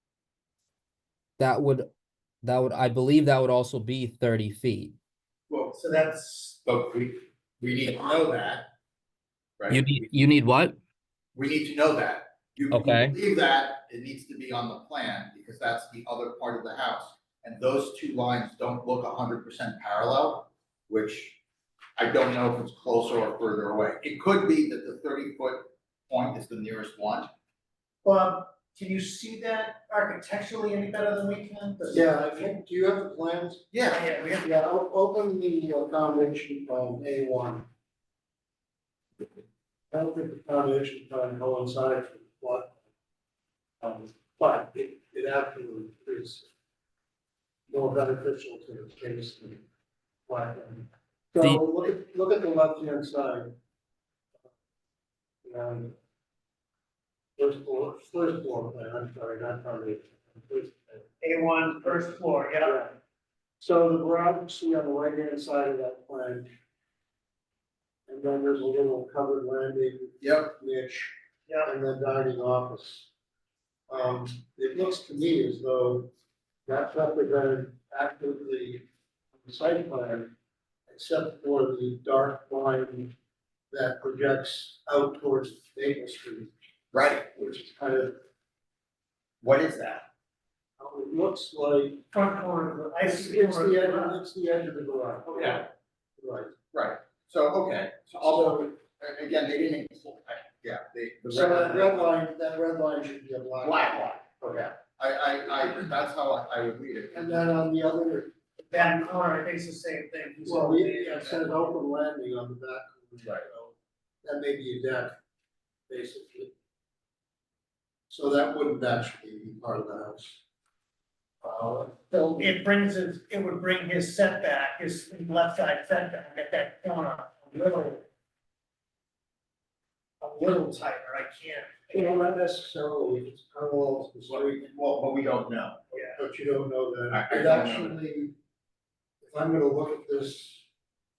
that would, that would, I believe that would also be thirty feet. Well, So that's, but we, we need to know that. You Right? need, you need what? We need to know that. You you Okay. Leave that, it needs to be on the plan because that's the other part of the house. And those two lines don't look hundred percent parallel, which I don't know if it's closer or further away. It could be that the thirty foot point is the nearest one. Bob, can you see that architecturally any better than we can? Yeah, I think, do you have the plans? Yeah, Yeah, we have, Yeah, o- open the uh, foundation plan, A one. I don't think the foundation plan coincides with what. Um, but it, it absolutely is. More beneficial to the case than what. um, The- So look at, look at the left hand side. And. First floor, first floor plan, I'm sorry, not foundation, first plan. A one, first floor, yeah. Right. So the garage you see on the right hand side of that plan. And then there's a little covered landing yep, niche. Yeah. And then dining office. Um, it looks to me as though that's represented actively on the site plan. Except for the dark line that projects out towards Maple Street, right. which is kind of, What is that? how it looks like. Front corner, I It's see. the edge, it's the edge of the garage. Yeah. Right. Right, so, okay, so although, a- again, they didn't, yeah, they. the So that red line, that red line should be a black. Black line. Okay, I, I, I, that's how I, I would read it. and then on the other, Back corner, I think it's the same thing. He said well, we, the- it says open landing on the back. Right. So That may be a deck, basically. So that wouldn't actually be part of the house. Uh, so It brings his, it would bring his setback, his left side setback at that corner, a little. A little tighter, I can't, you know, not necessarily, it's parallel to the Well, street, Well, but we don't know. yeah. but you don't know I- that. I don't know It that. actually, if I'm gonna look at this,